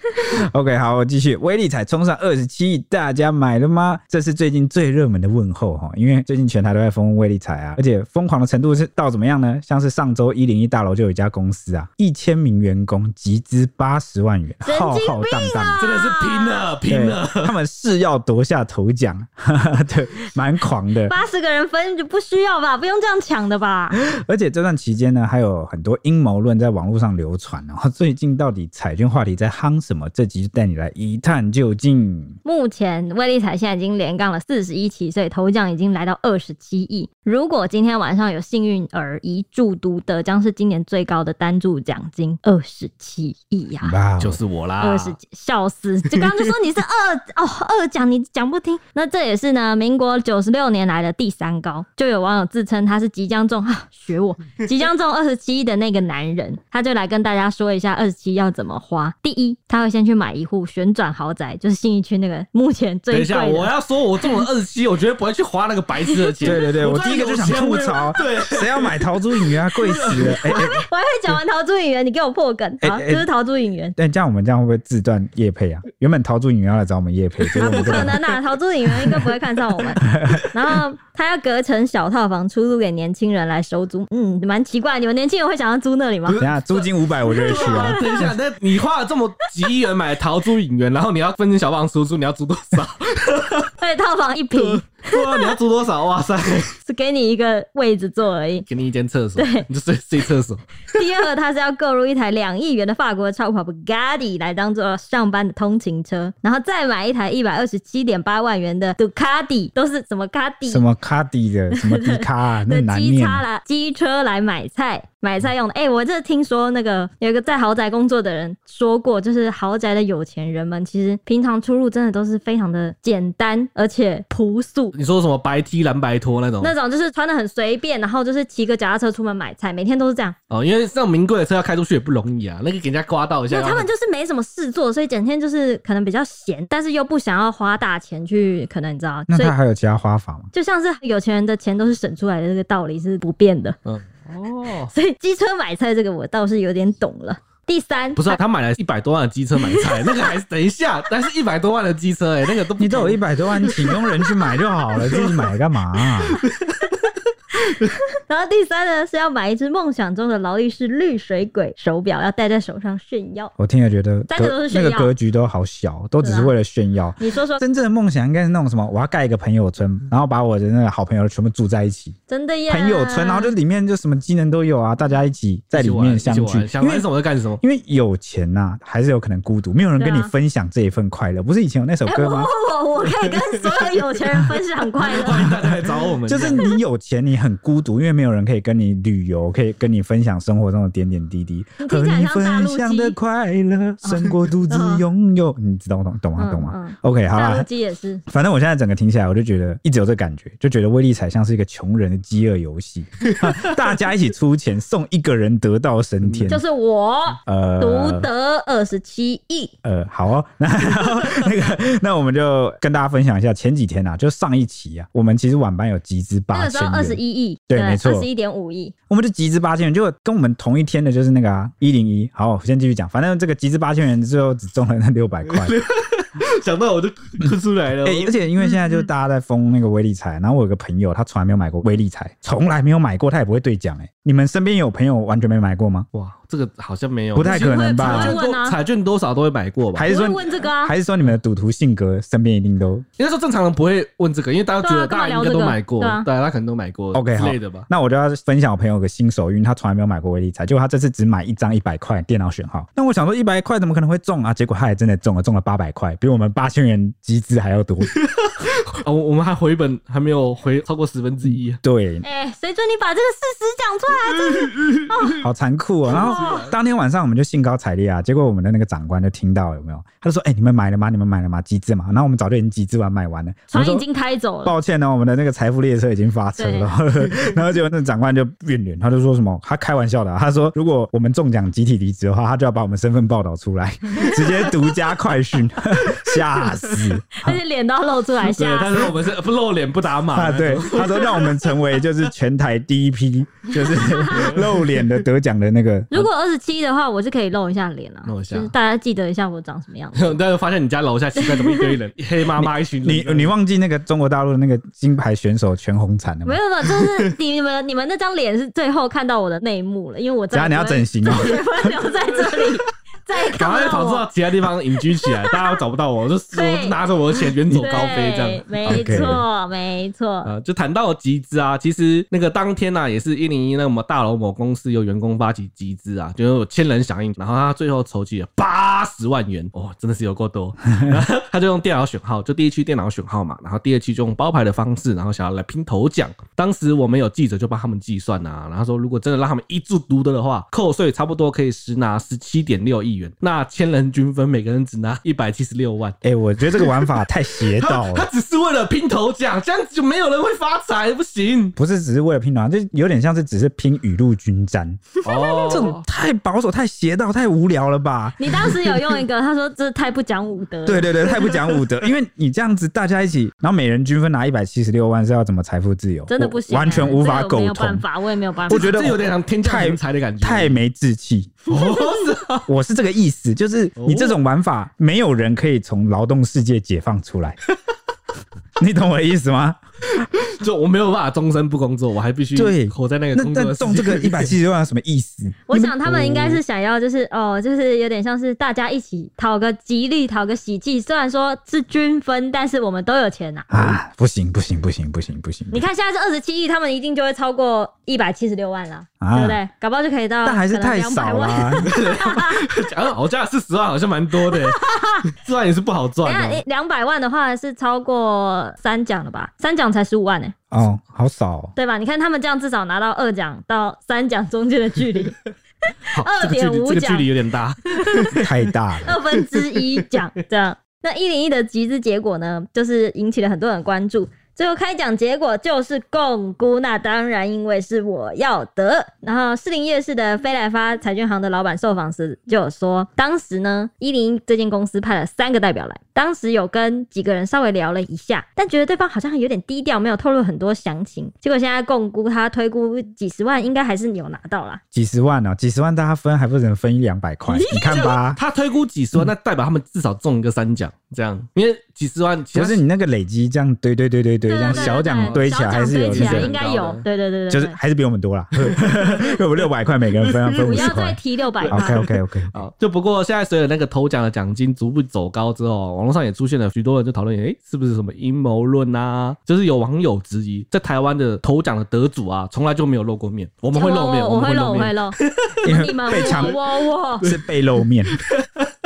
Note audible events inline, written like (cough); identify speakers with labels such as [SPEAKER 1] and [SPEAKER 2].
[SPEAKER 1] OK，好，我继续。威力彩冲上二十七亿，大家买了吗？这是最近最热门的问候哈，因为最近全台都在疯威力彩啊，而且疯狂的程度是到怎么样呢？像是上周一零一大楼就有一家公司啊，一千名员工集资八十万元，
[SPEAKER 2] 神经病啊
[SPEAKER 1] 浩浩荡荡。
[SPEAKER 3] 真的是拼了，拼了！
[SPEAKER 1] 对，他们是要夺下头奖， (laughs) 对，蛮狂的。
[SPEAKER 2] 八十个人分就不需要吧，不用这样抢的吧？
[SPEAKER 1] 而且这段期间呢，还有很多阴谋论在网络上流传。然后 (laughs) 最近到底彩券话题在夯什么？这集就带你来一探究竟。
[SPEAKER 2] 目前威力彩现在已经连杠了四十一期，所以头奖已经来到二十七亿。如果今天晚上有幸运儿一注独得，将是今年最高的单注奖金二十七亿呀！
[SPEAKER 1] 哇哦，
[SPEAKER 3] 就是我啦，
[SPEAKER 2] 二十几笑死！
[SPEAKER 3] (laughs)
[SPEAKER 2] 就刚刚就说你是二哦二讲你讲不听，那这也是呢，民国九十六年来的第三高。就有网友自称他是即将中啊，学
[SPEAKER 3] (laughs)
[SPEAKER 2] 我即将中二十七亿的那个男人，他就来跟大家说一下二十七要怎么花。第一，他会先去买一户旋转豪宅，就是信义区那个目前最贵
[SPEAKER 3] 等一下，我
[SPEAKER 2] 的。
[SPEAKER 3] 要说，我中了二十七，我绝对不会去花那个白痴的钱。
[SPEAKER 1] (laughs) 对对对，我第一个就想吐槽，
[SPEAKER 3] 对，
[SPEAKER 1] 谁要买桃珠影啊？贵
[SPEAKER 2] (laughs)
[SPEAKER 1] 死了！哎哎，
[SPEAKER 2] 我还会讲完陶朱影园，你给我破梗，
[SPEAKER 1] 哎
[SPEAKER 2] 好，
[SPEAKER 1] 哎
[SPEAKER 2] 就是陶朱影园。
[SPEAKER 1] 但这样我们这样会不会自断叶配啊？原本桃珠影要来找我们叶配，结
[SPEAKER 2] (laughs)
[SPEAKER 1] 果
[SPEAKER 2] 啊，不
[SPEAKER 1] 我们这
[SPEAKER 2] 可
[SPEAKER 1] 个 (laughs)
[SPEAKER 2] 能啊！逃出影院应该不会看上 (laughs) 我们。然后他要隔成小套房出租给年轻人来收租，嗯，蛮奇怪。你们年轻人会想要租那里吗
[SPEAKER 1] 等？一下租金五百我就会去
[SPEAKER 2] (laughs)
[SPEAKER 1] 啊。
[SPEAKER 3] (laughs) 等一下，那你花了这么几亿元买桃珠影园，然后你要分成小棒叔叔，你要租多
[SPEAKER 1] (laughs)
[SPEAKER 3] 少？
[SPEAKER 2] 而且套房一平
[SPEAKER 3] 对啊，你要租多少？哇塞，
[SPEAKER 2] 是给你一个位置坐而 (laughs) 已。
[SPEAKER 3] 给你一间厕所，你就睡睡厕所。
[SPEAKER 2] 第二，他是要购入一台两亿元的法国超跑 Bugatti 来当做上班的通勤车，然后再买一台一百二十七点八万元的 Ducati，都是什么 Cati？
[SPEAKER 1] 什么卡迪的，什么迪
[SPEAKER 2] (laughs)
[SPEAKER 1] 卡啊，
[SPEAKER 2] 的
[SPEAKER 1] 那很难
[SPEAKER 2] 机
[SPEAKER 1] 念。
[SPEAKER 2] 叉啦，机车来买菜，买菜用的。哎、我这听说那个有一个在豪宅工作的人说过，就是豪宅的有钱人们，其实平常出入真的都是非常的简单，而且朴素。
[SPEAKER 3] 你说什么白 T 蓝白拖那
[SPEAKER 1] 哦
[SPEAKER 3] 种？
[SPEAKER 2] 那种就是穿的很随便，然后就是骑个脚踏车出门买菜，每天都是这样。
[SPEAKER 3] 哦，因为这种名贵的车要开出去也不容易啊，那个给人家刮到一
[SPEAKER 2] 因
[SPEAKER 3] 下
[SPEAKER 2] 为，他们就是没什么事做，所以整天就是可能比较闲，但是又不想要花大钱去，可能你知道，
[SPEAKER 1] 那
[SPEAKER 2] 所以
[SPEAKER 1] 他还有其他花法吗？
[SPEAKER 2] 就像是有钱人的钱都是省出来的这个道理是不变的。
[SPEAKER 3] 嗯，哦，
[SPEAKER 2] 所以机车买菜这个我倒是有点懂了。第三，
[SPEAKER 3] 不是、啊，他买了一百多万的机车买
[SPEAKER 1] (laughs)
[SPEAKER 3] 菜，那个还是等一下，但是一百多万的机车、欸，哎，那个都不
[SPEAKER 1] 你都有一百多万，你请佣人去买就
[SPEAKER 2] (laughs)
[SPEAKER 1] 好了，自己买干嘛啊、
[SPEAKER 2] 然后第三呢是要买一只梦想中的劳力士绿水鬼手表，要戴在手上炫耀。
[SPEAKER 1] 我听了觉得
[SPEAKER 2] 但是都
[SPEAKER 1] 格
[SPEAKER 2] 是炫
[SPEAKER 1] 那
[SPEAKER 2] 耀啊
[SPEAKER 1] 个格局都好小，都只是为了炫耀。
[SPEAKER 2] 你说说，
[SPEAKER 1] 真正的梦想应该是那种什么，我要盖一个朋友村，然后把我的那个好朋友全部住在一起，
[SPEAKER 2] 真的耶？
[SPEAKER 1] 朋友村，然后就里面就什么机能都有啊，大家一起在里面相
[SPEAKER 3] 一起
[SPEAKER 1] 聚
[SPEAKER 3] 玩，想
[SPEAKER 1] 因
[SPEAKER 3] 玩
[SPEAKER 1] 为
[SPEAKER 3] 什。么就干什么。
[SPEAKER 1] 因为有钱呐、还是有可能孤独，没有人跟
[SPEAKER 2] 对
[SPEAKER 1] 你
[SPEAKER 2] 啊
[SPEAKER 1] 分享这一份快乐。不是以前有那首
[SPEAKER 2] 哎、
[SPEAKER 1] 歌
[SPEAKER 2] 我
[SPEAKER 1] 吗？
[SPEAKER 2] 我我我可以跟所有有钱人分享快乐。
[SPEAKER 3] 欢迎 (laughs) 大家来找我们，
[SPEAKER 1] (laughs) 就是你有钱，你很孤独，因为没有人可以跟你旅游，可以跟你分享生活中的点点滴滴，
[SPEAKER 2] 你听
[SPEAKER 1] 和
[SPEAKER 2] 起来像大
[SPEAKER 1] 你分
[SPEAKER 2] 陆
[SPEAKER 1] 享的
[SPEAKER 2] 鸡，
[SPEAKER 1] 快乐胜过独自
[SPEAKER 2] 嗯
[SPEAKER 1] 拥有。你知道我懂懂吗？
[SPEAKER 2] 嗯
[SPEAKER 1] 懂吗
[SPEAKER 2] 嗯
[SPEAKER 1] ？OK，好啊
[SPEAKER 2] 大陆
[SPEAKER 1] 了，
[SPEAKER 2] 鸡也是。
[SPEAKER 1] 反正我现在整个听起来，我就觉得一直有这感觉，就觉得威力彩像是一个穷人的饥饿游戏， (laughs) 大家一起出钱送一个人得道升天，
[SPEAKER 2] 嗯就是我
[SPEAKER 1] 呃
[SPEAKER 2] 独得二十七亿，
[SPEAKER 1] 呃，好哦，那那个，那我们就跟大家分享一下前几天啊，就上一期啊，我们其实晚班有集资
[SPEAKER 2] 那
[SPEAKER 1] 八
[SPEAKER 2] 个时
[SPEAKER 1] 千
[SPEAKER 2] 候二十
[SPEAKER 1] 元，
[SPEAKER 2] 一亿，
[SPEAKER 1] 对没错
[SPEAKER 2] 二十一点五亿，
[SPEAKER 1] 我们就集资八千元，就跟我们同一天的就是那个啊一零一。好，我先继续讲，反正这个集资八千元最后只中了那六百块，
[SPEAKER 3] 想到我就哭出来
[SPEAKER 1] (laughs)
[SPEAKER 3] 了。
[SPEAKER 1] 欸而且因为现在
[SPEAKER 2] 嗯
[SPEAKER 1] 就是大家在疯那个威力彩，然后我有个朋友他从来没有买过威力彩，从来没有买过，他也不会兑奖哎。你们身边有朋友完全没买过吗？
[SPEAKER 3] 哇，这个好像没有，
[SPEAKER 1] 不太可能吧
[SPEAKER 3] 彩券
[SPEAKER 2] 我会问啊
[SPEAKER 3] 多彩券多少都会买过吧？
[SPEAKER 1] 还是
[SPEAKER 2] 我
[SPEAKER 1] 说
[SPEAKER 2] 会
[SPEAKER 1] 你
[SPEAKER 2] 问这个啊？
[SPEAKER 1] 还是说你们的赌徒性格身边一定都
[SPEAKER 3] 应该说正常人不会问这个，因为大家觉得
[SPEAKER 2] 对啊
[SPEAKER 3] 大
[SPEAKER 2] 干嘛
[SPEAKER 3] 家
[SPEAKER 2] 聊
[SPEAKER 3] 应
[SPEAKER 2] 这
[SPEAKER 3] 该
[SPEAKER 2] 个
[SPEAKER 3] 都买过，
[SPEAKER 2] 对啊
[SPEAKER 3] 大家可能都买过
[SPEAKER 1] OK
[SPEAKER 3] 之
[SPEAKER 1] 好
[SPEAKER 3] 类的吧？
[SPEAKER 1] 那我就要分享我朋友有个新手运，他从来没有买过威力彩，结果他这次只买一张一百块电脑选号。那我想说一百
[SPEAKER 2] (laughs)
[SPEAKER 1] 块怎么可能会中啊？结果他也真的中了，中了八百块，比我们八千元集资还要多。
[SPEAKER 3] 哦，我我们还回本还没有回超过十分之
[SPEAKER 1] 嗯
[SPEAKER 3] 一，
[SPEAKER 1] 对，
[SPEAKER 2] 哎、谁准你把这个事实讲出来？
[SPEAKER 1] 嗯 (laughs) 好残酷哦。然
[SPEAKER 2] 啊
[SPEAKER 1] 后当天晚上我们就兴高采烈啊，结果我们的那个长官就听到有没有？他就说：“哎、你们买了吗？你们买了吗？集资嘛。”然后我们早就已经集资完买完了。我
[SPEAKER 2] 船
[SPEAKER 1] 们说
[SPEAKER 2] 已经呃开走了，
[SPEAKER 1] 抱歉呢、哦我们的那个财富列车已经发车了， (laughs) 然后结果那长官就变脸，他就说什么，他开玩笑的啊、他说如果我们中奖集体离职的话，他就要把我们身份报道出来， (laughs) 直接独家快讯， (laughs) 吓死
[SPEAKER 2] 而且脸都要露出
[SPEAKER 1] (laughs)
[SPEAKER 2] 来，
[SPEAKER 3] 对，
[SPEAKER 2] 吓死！
[SPEAKER 3] 但是我
[SPEAKER 2] (laughs)
[SPEAKER 3] 们是不露脸不打码
[SPEAKER 2] 哦
[SPEAKER 1] 啊！，对，他说让我们成为就是全台第一批就是露脸的得奖的那个，
[SPEAKER 2] 如果二十七的话，我是可以露一下脸啊，
[SPEAKER 3] 露一下
[SPEAKER 2] 就是大家记得一下我长什么样子。
[SPEAKER 3] 但是发现你家楼下奇怪怎么一
[SPEAKER 1] (laughs)
[SPEAKER 3] 堆人，黑麻麻一群人，
[SPEAKER 1] 你你忘记那个中国大陆的那个金牌选手全红婵了吗
[SPEAKER 2] 没？有没有，就是你们你们那张脸是最后看到我的内幕了，因为我
[SPEAKER 1] 只
[SPEAKER 2] 在
[SPEAKER 1] 要你要整形哦，
[SPEAKER 2] (laughs) 也不会留在这
[SPEAKER 1] (laughs)
[SPEAKER 2] 里，再也
[SPEAKER 3] 赶
[SPEAKER 2] 看
[SPEAKER 3] 快
[SPEAKER 2] 不
[SPEAKER 3] 逃
[SPEAKER 2] 到
[SPEAKER 3] 出
[SPEAKER 2] 我
[SPEAKER 3] 到。其他地方隐居
[SPEAKER 2] (laughs)
[SPEAKER 3] 起来，大家都找不到我，我就
[SPEAKER 2] 对
[SPEAKER 3] 我就拿着我的钱远走
[SPEAKER 2] 对，
[SPEAKER 3] 高飞这样。
[SPEAKER 2] 没
[SPEAKER 1] OK
[SPEAKER 2] 错没错，
[SPEAKER 3] 呃，就谈到集资啊，其实那个当天呢、啊，也是一零一那么大楼某公司由员工发起集资啊，就是有千人响应，然后他最后筹集了八十万元，哦，真的是有够多。 (laughs) 然后他就用电脑选号，就第一区电脑选号嘛，然后第二区就用包牌的方式，然后想要来拼头奖。当时我们有记者就帮他们计算啊，然后说如果真的让他们一注独得的话，扣税差不多可以实拿十七点六亿元，那千人均分，每个人只拿一百七十六万。
[SPEAKER 1] 哎、我觉得这个玩法太邪道
[SPEAKER 3] 他
[SPEAKER 1] 了
[SPEAKER 3] 他。只是为了拼头奖，这样子就没有人会发财，不行。
[SPEAKER 1] 不是只是为了拼团，就有点像是只是拼雨露均沾，
[SPEAKER 3] 哦，
[SPEAKER 1] 这种太保守、太邪道、太无聊了吧？
[SPEAKER 2] 你当时有用一个，他说这太不讲武德。
[SPEAKER 1] 对，对对，太不讲武德，
[SPEAKER 2] (laughs)
[SPEAKER 1] 因为你这样子大家一起，然后每人均分拿一百七十六万，是要怎么财富自由？
[SPEAKER 2] 真的不行
[SPEAKER 1] 我
[SPEAKER 2] 欸，
[SPEAKER 1] 完全无法
[SPEAKER 2] 这个我没
[SPEAKER 1] 苟
[SPEAKER 2] 有办
[SPEAKER 1] 同，
[SPEAKER 2] 法，我也没有办法。
[SPEAKER 1] 我觉得
[SPEAKER 3] 这有点像天降
[SPEAKER 1] 太
[SPEAKER 3] 人才的感觉，
[SPEAKER 1] 太没志气。 (laughs)
[SPEAKER 3] 哦是啊
[SPEAKER 1] 我是这个意思，就是你这种玩法，没有人可以从劳动世界解放
[SPEAKER 2] (laughs)
[SPEAKER 1] 出来。你懂我的意思吗？
[SPEAKER 3] 就我没有办法终身不工作，我还必须
[SPEAKER 1] 对
[SPEAKER 3] 活在那个
[SPEAKER 1] 那
[SPEAKER 3] 工作
[SPEAKER 1] 那
[SPEAKER 3] 的
[SPEAKER 1] 中这个
[SPEAKER 3] 世界
[SPEAKER 1] 一百七十万有什么意思？
[SPEAKER 2] 我想他们应该是想要，就是哦，就是有点像是大家一起讨个吉利，讨个喜气。虽然说是均分，但是我们都有钱拿。
[SPEAKER 1] 啊，不行不行不行不行不行！
[SPEAKER 2] 你看现在是二十七亿，他们一定就会超过一百七十六万啦，
[SPEAKER 1] 啊
[SPEAKER 2] 对不对？搞不好就可以到，
[SPEAKER 1] 但还是太少啊
[SPEAKER 2] 了。 (laughs)
[SPEAKER 1] (laughs) 啦。
[SPEAKER 3] (laughs) 讲到我家四十万啊好像蛮多 (laughs) 的，这万也是不好
[SPEAKER 2] 等
[SPEAKER 3] 赚啊
[SPEAKER 2] 一下，
[SPEAKER 3] 的
[SPEAKER 2] 诶。两百万的话是超过三奖了吧？三奖才十五万呢、
[SPEAKER 1] 哦，好少、哦。
[SPEAKER 2] 对吧？你看他们这样至少拿到二奖到三奖中间的距离，
[SPEAKER 3] 好，
[SPEAKER 2] 哎
[SPEAKER 3] 这个距离
[SPEAKER 2] 2.5
[SPEAKER 3] 这个距
[SPEAKER 2] 奖
[SPEAKER 3] 离有点大，
[SPEAKER 1] 太大了。
[SPEAKER 2] 二分之一奖这样。那一零一的集资结果呢，就是引起了很多人关注。最后开奖结果就是共估，那当然因为是我要得。然后士林夜市的飞来发彩券行的老板受访时就有说，当时呢一零一这间公司派了三个代表来，当时有跟几个人稍微聊了一下，但觉得对方好像有点低调，没有透露很多详情。结果现在共估他推估几十万，应该还是有拿到啦。
[SPEAKER 1] 几十万 (laughs) 哦，几十万大家分还不能分一两百块？你看
[SPEAKER 2] (laughs)
[SPEAKER 1] 吧，
[SPEAKER 3] 他推估几十万，那代表他们至少中一个三奖，这样，因为几十万其
[SPEAKER 1] 不
[SPEAKER 3] 他
[SPEAKER 1] 是你那个累积这样堆堆堆堆堆，这样
[SPEAKER 2] 对对对
[SPEAKER 1] 小奖堆起
[SPEAKER 2] 小
[SPEAKER 1] 来还是有
[SPEAKER 2] 奖堆起
[SPEAKER 1] 那
[SPEAKER 2] 来
[SPEAKER 1] 个
[SPEAKER 2] 应该有，对对对对，
[SPEAKER 1] 就是
[SPEAKER 2] 对
[SPEAKER 1] 还是比我们多啦， (laughs) 我们六百块每个人分啊，分
[SPEAKER 2] 不
[SPEAKER 1] 五
[SPEAKER 2] 要
[SPEAKER 1] 十
[SPEAKER 2] 再
[SPEAKER 1] 块。
[SPEAKER 2] 提六百
[SPEAKER 1] OK OK
[SPEAKER 2] (laughs)
[SPEAKER 1] OK，
[SPEAKER 3] 啊，就不过现在随着那个头奖的奖金逐步走高之后，网络上也出现了许多人就讨论，诶，是不是什么阴谋论啊？就是有网友质疑，在台湾的头奖的得主啊，从来就没有露过面，我们会露面，
[SPEAKER 2] 哦我
[SPEAKER 3] 们
[SPEAKER 2] 会露，
[SPEAKER 3] 露
[SPEAKER 2] 我会
[SPEAKER 3] 面，
[SPEAKER 2] 露。
[SPEAKER 1] 因
[SPEAKER 2] 你
[SPEAKER 1] 为
[SPEAKER 2] 们
[SPEAKER 1] 被强
[SPEAKER 2] 我我我，
[SPEAKER 1] 是被露面，